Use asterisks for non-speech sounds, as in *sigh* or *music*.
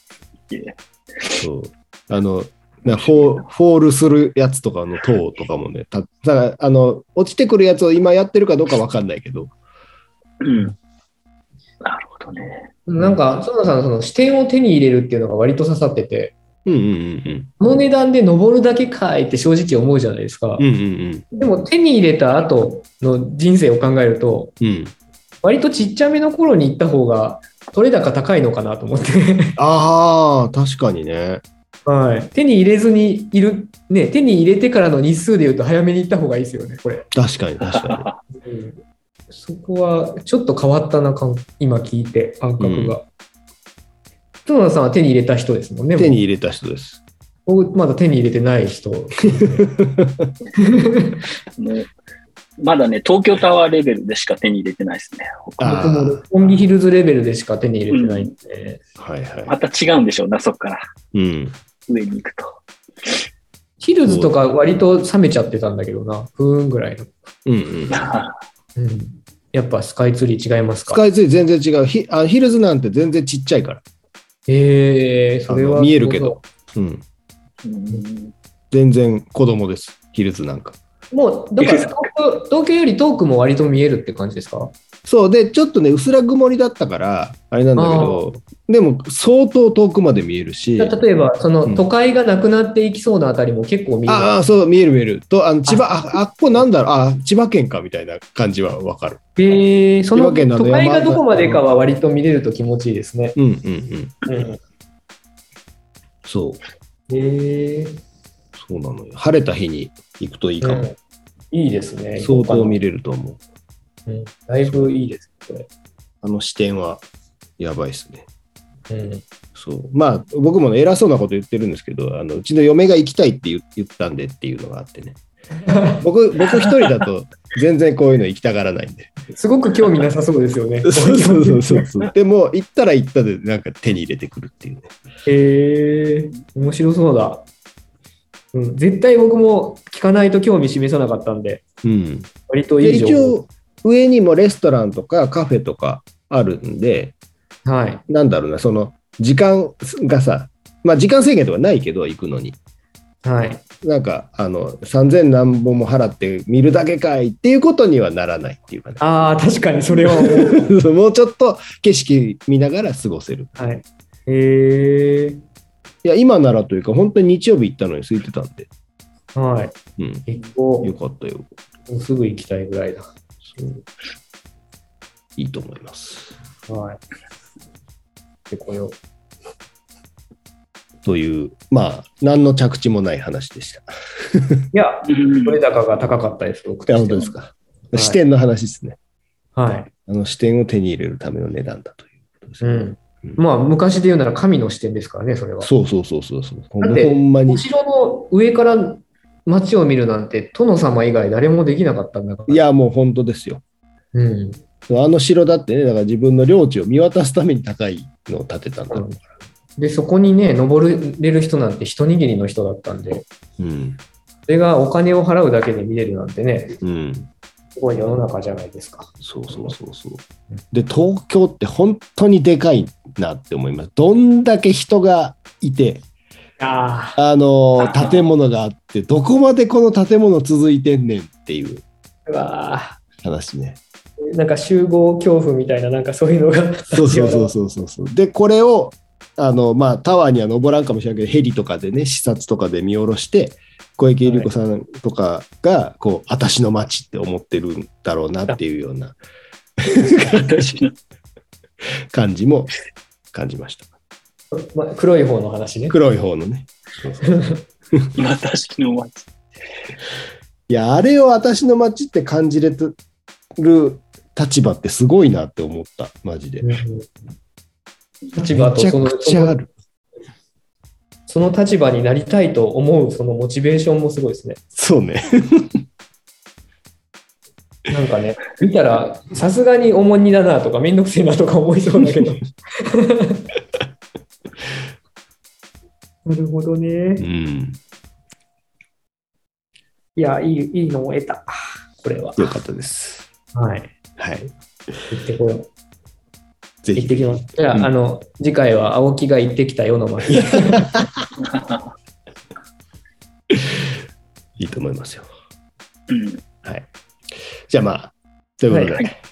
え。そう。あの、なフォーフォールするやつとかの塔とかもね、ただからあの落ちてくるやつを今やってるかどうかわかんないけど、うん。なるほどね。 *laughs* なんか、園田さん、その視点を手に入れるっていうのが割と刺さってて、うんうんうんこの値段で登るだけかいって正直思うじゃないですかうん。。うんうんでも手に入れた後の人生を考えると、うん。うん、割とちっちゃめの頃に行った方が取れ高高いのかなと思 *laughs* って、ああ、確かにね。 *laughs* はい、手に入れずにいる、ね、手に入れてからの日数でいうと早めに行った方がいいですよね、これ。確かに確 *laughs* かそこはちょっと変わったな、感今聞いて、感覚が。園田さんは手に入れた人ですもんね。に。手に入れた人です。僕、まだ手に入れてない人。もうまだね、東京タワーレベルでしか手に入れてないですね。あ僕も六本木ヒルズレベルでしか手に入れてないんで、はいはまた違うんでしょうな、そっからい。うん。上に行くと。ヒルズとか割と冷めちゃってたんだけどな、ふーんぐらいの。うんうん。うん、やっぱスカイツリー違いますスかカイツリー全然違う。ヒあヒルズなんて全然ちっちゃいから。へえー、それあのは。見えるけど。うん。 *laughs* うん全然子供です。ヒルズなんか。もう、だ *laughs* から東京、東京より遠くも割と見えるって感じですかそうで、ちょっとね、薄ら曇りだったから、あれなんだけど、でも相当遠くまで見えるし、例えば、そうんの都会がなくなっていきそうなあたりも結構見える。ああ、そう、見える見える。と、あの千葉、ああっこなんだろう、あ千葉県かみたいな感じはわかる。へえー、その千葉県な都んで会が山どこまでかは割と見れると気持ちいいですね。うんうんうん。うんそう。へえそうなのよ。晴れた日に行くといいかも。いいですね。相当見る。れると思う。うんだいぶいいです、これ。あの視点はやばいですね。うんそう。まあ、僕もね偉そうなこと言ってるんですけど、あのうちの嫁が行きたいって言言ったんでっていうのがあってね。 *laughs* 僕、僕一人だと全然こういうの行きたがらないんで。すごく興味なさそうですよね。 *laughs* そうそうそうそうそう。でも、行ったら行ったで、なんか手に入れてくるっていうね。へえ面白そうだ。うん、絶対僕も聞かないと興味示さなかったんで、うん。割といでい情一報。応、上にもレストランとかカフェとかあるんで、はい。なんだろうな、その時間がさ、まあ時間制限とかないけど、行くのに。はい。なんか、あの、3000何本も払って見るだけかいっていうことにはならない *laughs* っていうかね。ああ、確かにそれは思う。 *laughs* もうちょっと景色見ながら過ごせる。はい。へえいや、今ならというか、本当に日曜日行ったのに空いてたんで。はい。うん。結構、よかったよ。もうすぐ行きたいぐらいだ。そういいと思います。はい。で、これを。という、まあ、何の着地もない話でした。いや、うん取れ高が高かったです、僕といや、し本て当はですいか。視点の話ですね。はい。あの視点を手に入れるための値段だということですうね。ん。まあ、昔で言うなら神の視点ですからね、それは。そうそうそうそうそう。ほだんってほんまにお。城の上から街を見るなんて、殿様以外誰もできなかったんだから。い、や、もう本当ですよ。うん。あの城だってね、だから自分の領地を見渡すために高いのを建てたんだろうから。で、そこにね、登れる人なんて一握りの人だったんで、うん。それがお金を払うだけで見れるなんてね、うん。すごい世の中じゃないですか。そうそうそうそう。で、東京って本当にでかいなって思います。どんだけ人がいて、ああのー建物があって、どこまでこの建物続いてんねんっていうあ、うわ話ね。ーなんか集合恐怖みたいな、なんかそういうのが。そうそうそうそうそうそう。で、これを、あの、まあ、タワーには登らんかもしれないけど、ヘリとかでね、視察とかで見下ろして、小池百合子さんとかが、こう、私の街って思ってるんだろうなっていうような感じも感じました。 *laughs* まあ、黒い方の話ね。黒い方のね。私の街。いや、あれを私の街って感じれてる立場ってすごいなって思った、マジで。立場とめちゃそのくちゃある。その立場になりたいと思うそのモチベーションもすごいですね。そうね。なんかね、見たらさすがに重荷だなとかめんどくせえなとか思いそうだけど。なるほど *laughs* うね。ん。いや、いいいいのを得た。これは。よかったです。はい。はい。行ってこよう。ぜ行っひ。てきます。じゃあ、うんあの、次回は青木が行ってきた世の巻。いいと思いますよ。うんはい。じゃあまあ、ということで、はい